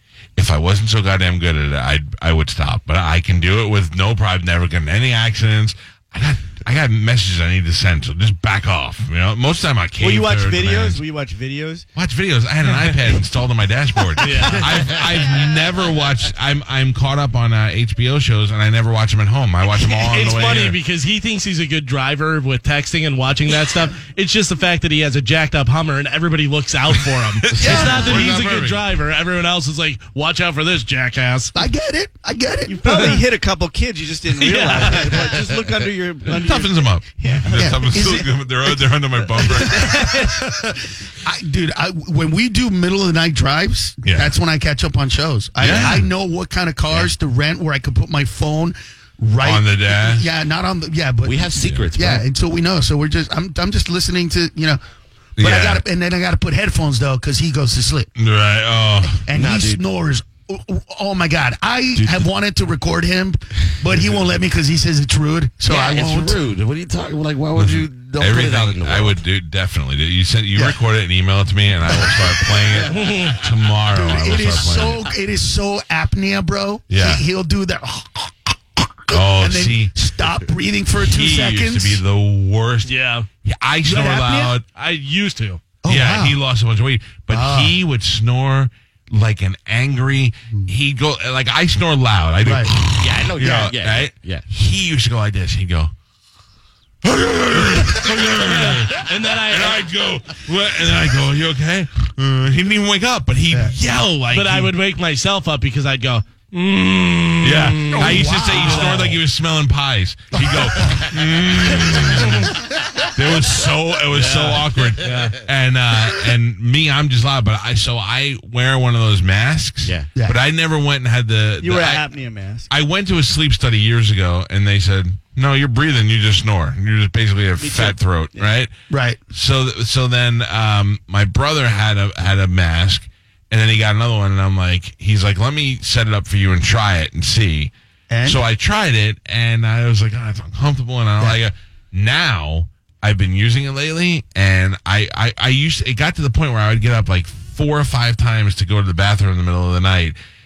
If I wasn't so goddamn good at it, I'd I would stop. But I can do it with no problem. Never gotten any accidents. I got I got messages I need to send, so just back off. You know, most of the time I can't. Will you watch videos? Will you watch videos? Watch videos. I had an iPad installed on my dashboard. I've, I've never watched. I'm I'm caught up on uh, HBO shows, and I never watch them at home. I watch them all on It's the way funny here. because he thinks he's a good driver with texting and watching that stuff. It's just the fact that he has a jacked up Hummer and everybody looks out for him. It's not that We're he's not a good perfect. driver. Everyone else is like, watch out for this jackass. I get it I get it Probably hit a couple kids you just didn't realize. Yeah. that. But just look under your. Under your toughens them up. Yeah, toughens Is they're, they're under my bumper. I, dude I, when we do middle of the night drives Yeah. that's when I catch up on shows I, Yeah. I know what kind of cars to rent where I can put my phone right On the dash. yeah not on the yeah but We have secrets. yeah bro. until we know so we're just I'm I'm just listening to you know but Yeah. I got to and then I got to put headphones though because he goes to sleep. right. Oh, and Nah, he dude. snores. Oh, oh, Oh my god! I have wanted to record him, but he won't let me because he says it's rude. So Yeah, I won't. It's rude. What are you talking? Like, why would you? Don't put it out in everything the I world. would do definitely. do- You send you Yeah. record it and email it to me, and I will start playing it tomorrow. I will It is start playing so. It is so apnea, bro. Yeah. he, he'll do that. it. Oh, and then see, stop breathing for two he seconds. used to be the worst. Yeah. Yeah, I snore apnea? loud. I used to. Oh, yeah, wow. Ah. he lost a bunch of weight, but he would snore like an angry. He would go like I snore loud. I do. Right. Yeah, I know. You Yeah, know, yeah, right? yeah. He used to go like this. He'd go. And then And I. I'd go, what? and I'd go, you okay? Uh, he didn't even wake up, but he yelled like. But I he- would wake myself up because I'd go, Yeah. Mm. I used to say he snored like he was smelling pies. He'd go, mm. It was so it was so awkward. And uh and me, I'm just loud, but I so I wear one of those masks. Yeah. Yeah. But I never went and had the you the- wear a I- apnea mask. I went to a sleep study years ago and they said, No, you're breathing, you just snore. You're just basically a fat throat, right? right. So th- so then um, my brother had a had a mask, and then he got another one, and I'm like, he's like, let me set it up for you and try it and see. And? So I tried it, and I was like, oh, it's uncomfortable, and I don't like it. Now I've been using it lately, and I I, I used it got to the point where I would get up like four or five times to go to the bathroom in the middle of the night.